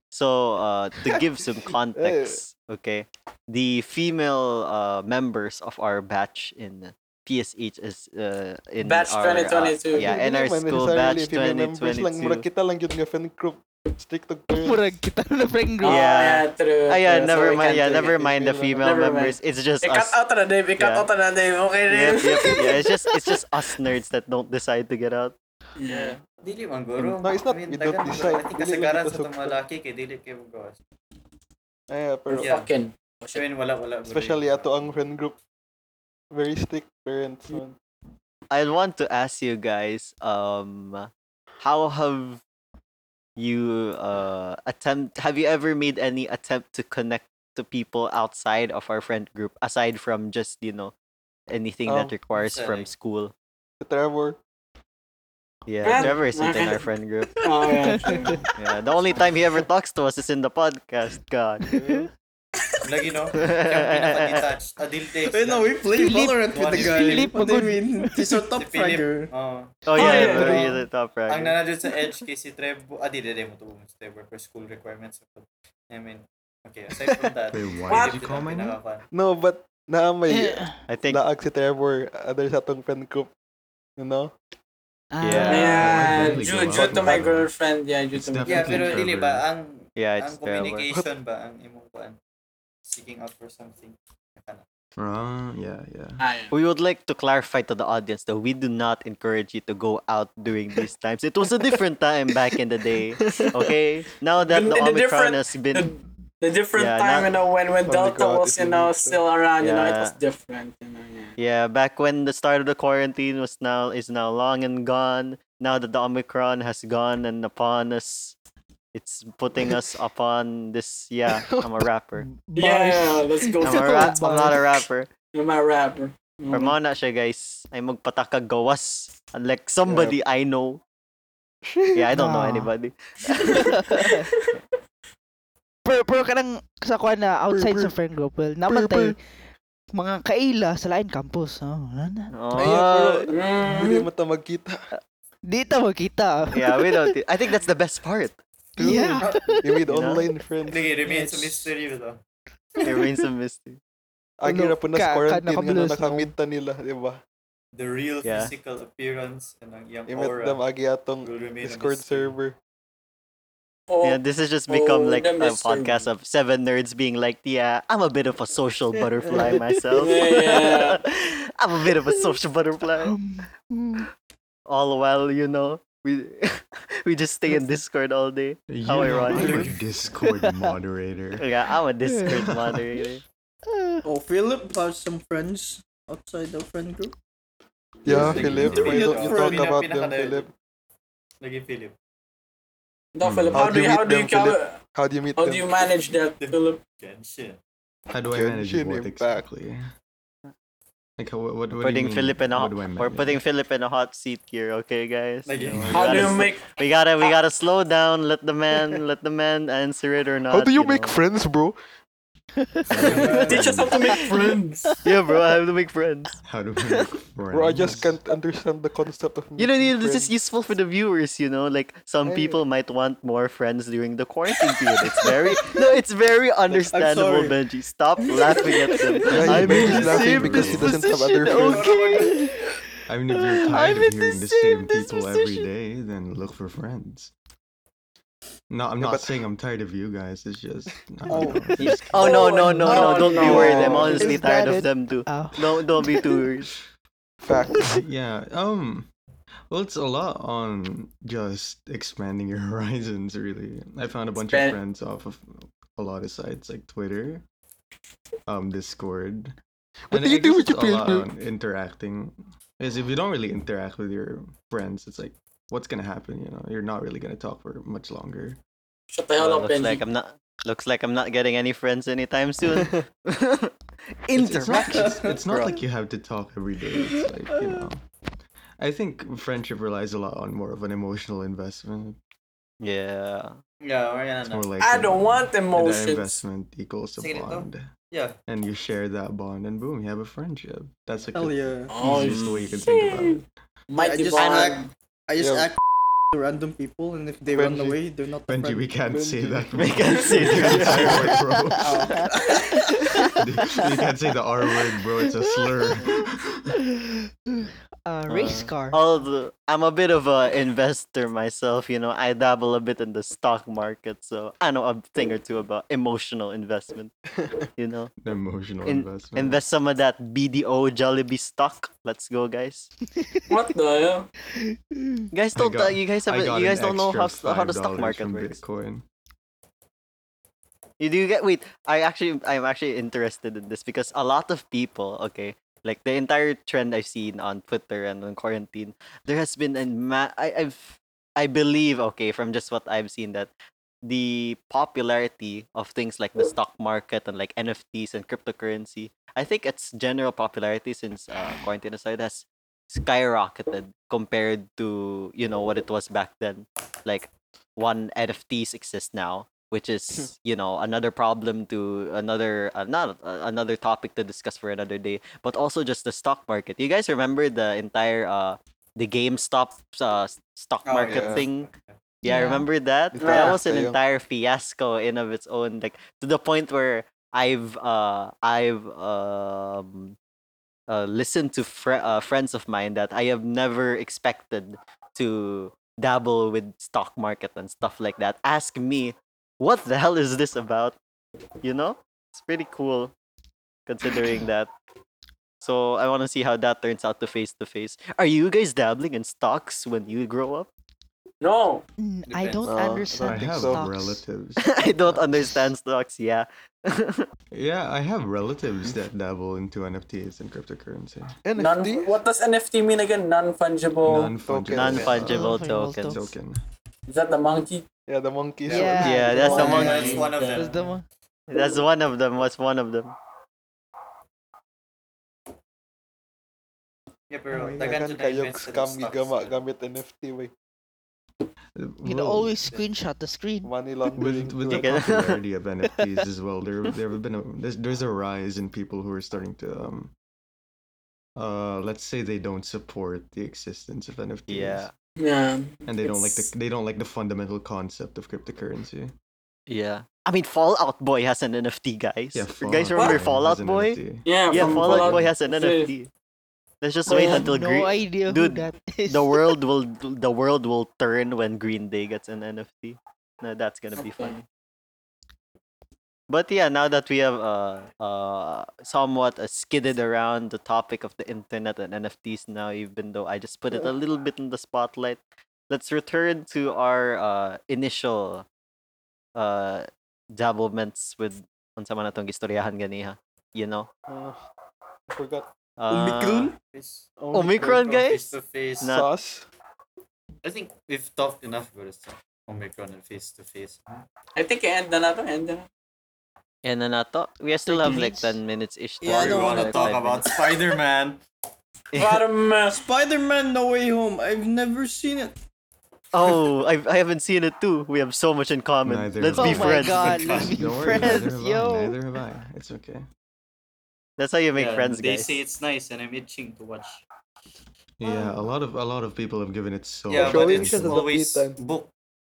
So, uh, to give some context, okay, the female uh, members of our batch in PSH is uh, in Batch our, uh, 2022. yeah, in Hindi our naman school necessarily batch female members Lang, murag 2022. kita lang yun nga friend group. Strict to girls. Murag kita na friend Ah, group. Yeah. true. Ah, yeah, true. So never we mind. can't Yeah, do never it. mind the Never female mind. members. It's just Eh, cut us. out na, Dave. I-cut Yeah. out na, Dave. Okay, Yep, Dave. yep, yeah, it's just it's just us nerds that don't decide to get out. Yeah. Dili man guro. Mm. No, it's I not. mean, You don't dagan- I decide. think Dili lang kasagaran kita sa itong mga sugpo. laki kay dili kay magawas. Eh, pero Yeah. Fucking. I mean, wala wala. guro especially yun. ato ang friend group. Very strict parents. man. I want to ask you guys, um, how have you uh attempt? Have you ever made any attempt to connect to people outside of our friend group, aside from just you know anything that Um, requires from selling. school? Si Trevor. Yeah, Well, Trevor isn't in okay. our friend group. Oh, yeah. true. Yeah, the only time he ever talks to us is in the podcast. God. Lagi no. Yung pinaka-detached. Ah, dili text. Wait, no, we play Philip- Valorant with the Si guy. Philip what do you Magud. mean? He's our top Si Philip. fragger. Oo. Oh yeah, yeah, Trevor yeah. is a top Ang ranker. nanadyan sa edge kay si Trevo. Ah, dili dili mo to si Trevo for school requirements. I mean, okay, aside from that. Wait, why What? did you call my name? pinaka-fan. No, but naamay. I think Laag si Trevor. uh, Other sa atong friend group. You know? Ah. Yeah. Yeah, Really due, go due out to with my that. girlfriend. Yeah, due It's to my definitely Yeah, pero dili ba ang Yeah, Ang it's terrible. communication ba ang imong kuan? Seeking out for something. Ah, yeah, yeah. Ah, yeah. We would like to clarify to the audience that we do not encourage you to go out during these times. It was a different time back in the day. Okay? Now that The- the the Omicron different- has the, been the different Yeah, time, not- you know, when, when From the Delta crowd, was, if you you know, need to- still around, you know, it Yeah. was different, you know, yeah. Yeah, back when the start of the quarantine was now is now long and gone. Now that the Omicron has gone and upon us, it's putting us upon this. Yeah, I'm a rapper. Yeah, let's go I'm, for a that. ra- I'm not a rapper. You're my rapper. Or Mm. mao na siya, guys. Ay magpatakag gawas. Unlike somebody I know. Yeah, I don't know Ah. anybody. pero pero kanang sa kuan na outside sa friend group well namantay mga kaila sa lain campus no wala na Oh, Ay, yeah, pero hindi Mm. mo ta magkita. di ta makita yeah, we don't. e-, I think that's the best part. yeah You made You know? online friends. Sige, remains a Yes. mystery ba? It remains a mystery. Ano, Ang Ah, hirap po na ka- sa ka- quarantine nga nakablos, na nakamita nila, di ba? The real Yeah. physical appearance and ang iyang I-met aura them agi atong will remain a Discord mystery. server. Oh, Yeah, this has just become Oh, like the a mystery. podcast of seven nerds being like, yeah, I'm a bit of a social butterfly myself. Yeah. I'm a bit of a social butterfly. All while, you know, we we just stay in Discord all day. You How know, I'm a ironic. Discord moderator. Yeah, I'm a Discord moderator. Oh, Philip has some friends outside the friend group. Yeah, Yes, Philip. they- Why they- don't you they- talk Pinaka- about pinaka- them, Philip? Lagi Philip. no, Philip, Mm. how do you, how meet do you, them, Philip? cover- How do you meet how them? do you manage that, Philip? Genshin. How do I Genshin manage what Impact. exactly? Like, how- what, what, what do you putting mean, Philip in a how do I we're manage? putting Philip in a hot seat here, okay, guys? Like, You know, we How do gotta you s- make We gotta ah! we gotta slow down. Let the man let the man answer it or not. How do you make know. friends, bro? teach us how to make friends? Yeah, bro, I have to make friends. How do I make Bro, I just friends? can't understand the concept of You know, making you- this is friends. useful for the viewers. You know, like some Hey. people might want more friends during the quarantine period. It's very no, it's very understandable, sorry. Benji. Stop laughing at them. Yeah, I'm in Benji's the laughing same because he doesn't have other disposition. Okay. friends. I mean, if you're I'm tired in of the hearing the same same people every disposition. day, then look for friends. No, I'm Yeah, not but- saying I'm tired of you guys. It's just. No, Oh. no, I'm just Oh no no no Oh, no! Don't be no. worried. I'm honestly Is that tired of it? them too. oh. No, don't be too worried. Facts. kidding. yeah. Um. Well, it's a lot on just expanding your horizons. Really, I found a bunch Expand- of friends off of a lot of sites like Twitter, um, Discord. And What do I you do guess with it's your a friends, lot bro? on interacting? Is if you don't really interact with your friends, it's like what's gonna happen? You know, you're not really gonna talk for much longer. Shut the hell Well, up, looks like Benji. I'm not. Looks like I'm not getting any friends anytime soon. It's- It's not, Interactions. it's, it's not like you have to talk every day. It's like you know. I think friendship relies a lot on more of an emotional investment. Yeah. Yeah, Mariana. It's more like I a- don't want That emotions. investment equals Sige a dito. bond, Yeah. and you share that bond, and boom, you have a friendship. That's like Hell yeah. the Oh, easiest way you can think about it. I mighty just Bond. act, I just Yeah. act to random people, and if they run Benji. away, they're not. a Benji, we friend. can't say Benji. that. We can't say We can't that. say that, bro. we can't say the R word, bro. It's a slur. uh, race car oh, Although I'm a bit of a investor myself, you know, I dabble a bit in the stock market, so I know a thing or two about emotional investment. You know, Emotional In- investment. invest some of that BDO Jollibee stock. Let's go, guys. What the hell? You guys I don't. got- uh, you guys I haven't. got You an guys don't know how extra how the stock $5 market from works. Bitcoin. You do get wait. I actually I'm actually interested in this because a lot of people, okay, like the entire trend I've seen on Twitter and on quarantine, there has been a ma- I, I've I believe okay from just what I've seen that the popularity of things like the stock market and like NFTs and cryptocurrency, I think its general popularity since uh, quarantine aside has skyrocketed compared to you know what it was back then. Like one NFTs exist now, which is you know another problem to another uh, not uh, another topic to discuss for another day. But also just the stock market. You guys remember the entire uh the GameStop uh, s- stock Oh, market yeah. thing? Yeah, I Yeah. remember that? The That was fiasco, an yeah. entire fiasco in of its own, like to the point where I've uh I've um uh listened to fr- uh, friends of mine that I have never expected to dabble with stock market and stuff like that. Ask me what the hell is this about? You know? It's pretty cool considering that. So I want to see how that turns out to face to face. Are you guys dabbling in stocks when you grow up? No. Mm, I Depends. don't Uh, I I understand think have so. stocks. relatives. I don't understand stocks, yeah. Yeah, I have relatives that dabble into NFTs and cryptocurrency. NFT? Non, what does NFT mean again? Non-fungible. Non-fungible Non-fungible. Non-fungible uh, tokens. tokens. token. Is that the monkey? Yeah, the monkeys. Yeah. Yeah, that's the one- one. that's one of them. That's the one. That's one of them. That's one of them. Yeah, pero tagan Dagan to na kayo invest sa scam ni stocks. gama gamit NFT way. You can Well, always screenshot the screen. Money with, laundering. with the too. Taken. popularity of NFTs as well, there there have been a, there's, there's a rise in people who are starting to um uh let's say they don't support the existence of NFTs. Yeah. Yeah. And they don't like It's- the they don't like the fundamental concept of cryptocurrency. Yeah. I mean, Fallout Boy has an NFT, guys. Yeah, you guys remember Fallout Boy? Yeah. Yeah, from Fallout Boy has an Boy. NFT. Let's just I wait have until no Green idea who Dude, that is. the world will the world will turn when Green Day gets an NFT. No, that's gonna be Okay. funny. But yeah, now that we have uh uh somewhat uh, skidded around the topic of the internet and NFTs now, even though I just put it a little bit in the spotlight, let's return to our uh initial uh dabblements with unsa man atong istoryahan ganiha. You know? Ah, I forgot. Uh, Face- face Omicron, guys? to face. Na- Not- Sauce. I think we've talked enough about this. Omicron and face to face. I think end na nato. End na. Yan na nato. Uh, We still have like minutes? 10 minutes ish. Yeah, I we don't want to wanna talk about Spider Man. Parang uh, Spider-Man No Way Home. I've never seen it. Oh, I, I haven't seen it too. We have so much in common. Neither Let's have be I. oh my friends. god, Don't let's be Don't worry, neither friends, have I. yo. Neither have I. It's okay. That's how you make Yeah, friends, They guys. say it's nice, and I'm itching to watch. Yeah, a lot of a lot of people have given it so yeah, much but Showing it's siya attention. sa always lapitan. book.